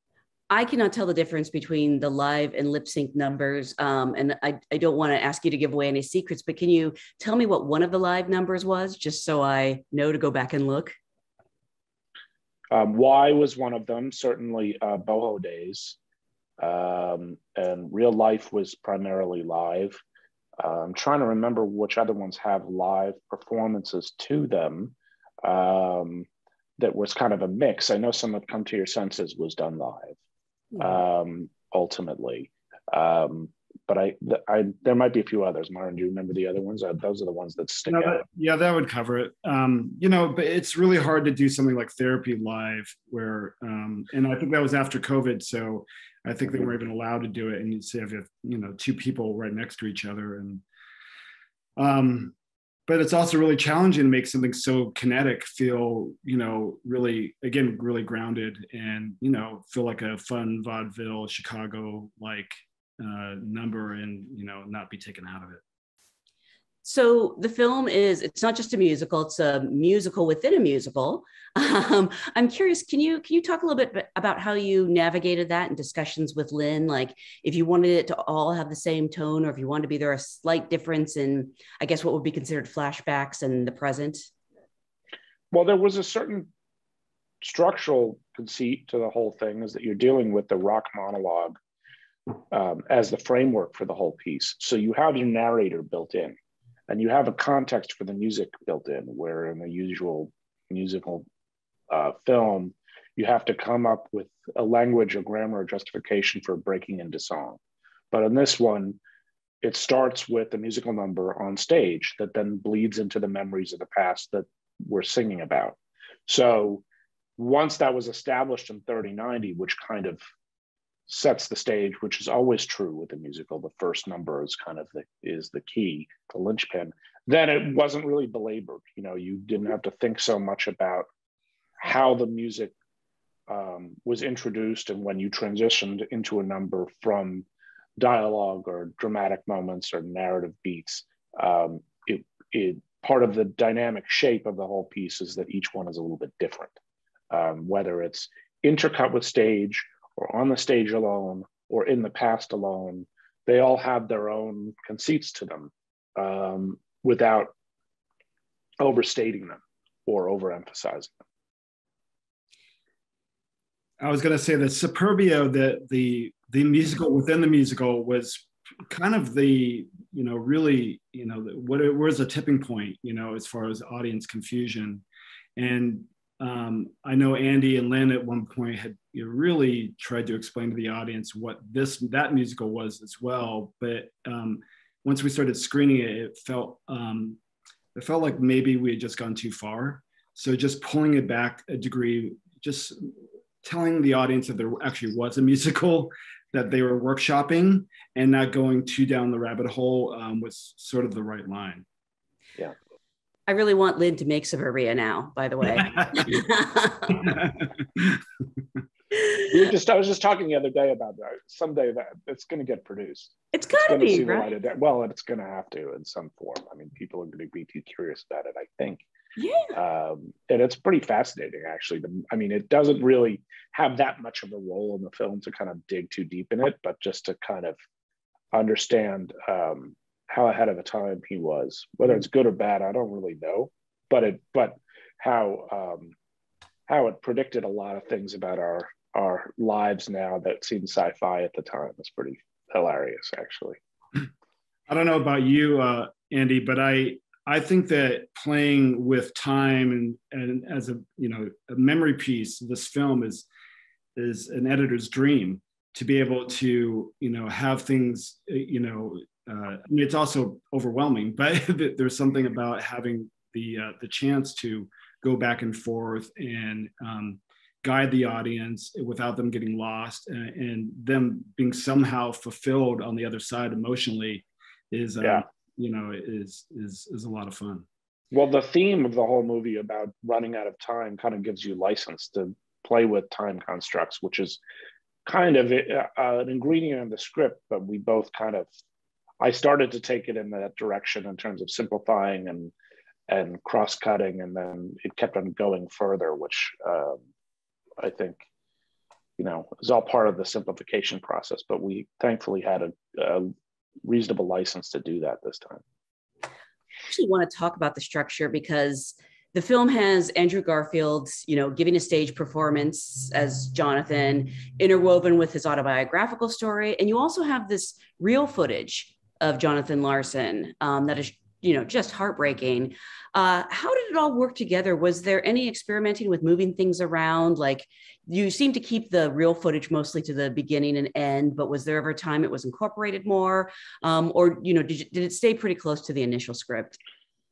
I cannot tell the difference between the live and lip sync numbers. Um, and I, I don't want to ask you to give away any secrets, but can you tell me what one of the live numbers was, just so I know to go back and look? Um, Why was one of them, certainly uh, Boho Days um, and real life was primarily live. Uh, I'm trying to remember which other ones have live performances to them. Um, that was kind of a mix. I know some of Come to Your Senses was done live. Um, ultimately. Um, but I, I, there might be a few others. Myron, do you remember the other ones? Uh, those are the ones that stick no, out. yeah, that would cover it. Um, you know, but it's really hard to do something like therapy live, where, um, and I think that was after COVID, so I think they mm-hmm. weren't even allowed to do it. And you say if you have, you know, two people right next to each other, and um, but it's also really challenging to make something so kinetic feel you know really again really grounded and you know feel like a fun vaudeville chicago like uh, number and you know not be taken out of it so the film is it's not just a musical it's a musical within a musical. Um, i'm curious can you can you talk a little bit about how you navigated that in discussions with lin like if you wanted it to all have the same tone or if you wanted to be there a slight difference in i guess what would be considered flashbacks and the present? Well there was a certain structural conceit to the whole thing is that you're dealing with the rock monologue um, as the framework for the whole piece. So you have your narrator built in, and you have a context for the music built in, where in a usual musical uh, film, you have to come up with a language, a grammar, a justification for breaking into song. But in this one, it starts with a musical number on stage that then bleeds into the memories of the past that we're singing about. So once that was established in 30/90, which kind of sets the stage, which is always true with a musical. The first number is kind of the is the key, the linchpin. Then it wasn't really belabored. You know, you didn't have to think so much about how the music um, was introduced and when you transitioned into a number from dialogue or dramatic moments or narrative beats. Um, it, it part of the dynamic shape of the whole piece is that each one is a little bit different, um, whether it's intercut with stage or on the stage alone or in the past alone, they all have their own conceits to them um, without overstating them or overemphasizing them. I was going to say that Superbia, the the the musical within the musical was kind of the you know really you know what it was a tipping point you know as far as audience confusion and um, I know Andy and Lin at one point had you know, really tried to explain to the audience what this that musical was as well. But um, once we started screening it, it felt um, it felt like maybe we had just gone too far. So just pulling it back a degree, just telling the audience that there actually was a musical that they were workshopping and not going too down the rabbit hole um, was sort of the right line. Yeah. I really want Lin to make Superbia now, by the way. you just I was just talking the other day about that. Someday that it's going to get produced. It's got to be right. Well, it's going to have to in some form. I mean, people are going to be too curious about it. I think. Yeah. Um, and it's pretty fascinating, actually. The, I mean, it doesn't really have that much of a role in the film to kind of dig too deep in it, but just to kind of understand um, how ahead of a time he was. Whether it's good or bad, I don't really know, but it but how um, how it predicted a lot of things about our our lives now that seemed sci-fi at the time was pretty hilarious, actually. I don't know about you, uh, Andy, but I I think that playing with time and and as a you know a memory piece, this film is is an editor's dream to be able to you know have things you know uh, I mean, it's also overwhelming, but there's something about having the uh, the chance to go back and forth and um, guide the audience without them getting lost and, and, them being somehow fulfilled on the other side emotionally is uh, yeah. you know is is is a lot of fun. Well, the theme of the whole movie about running out of time kind of gives you license to play with time constructs, which is kind of uh, an ingredient in the script, but we both kind of I started to take it in that direction in terms of simplifying and and cross cutting, and then it kept on going further, which um, I think you know is all part of the simplification process. But we thankfully had a, a reasonable license to do that this time. I actually want to talk about the structure because the film has Andrew Garfield, you know, giving a stage performance as Jonathan, interwoven with his autobiographical story, and you also have this real footage of Jonathan Larson um, that is, you know, just heartbreaking. Uh, how did it all work together? Was there any experimenting with moving things around? Like you seem to keep the real footage mostly to the beginning and end, but was there ever a time it was incorporated more, um, or you know, did, you, did it stay pretty close to the initial script?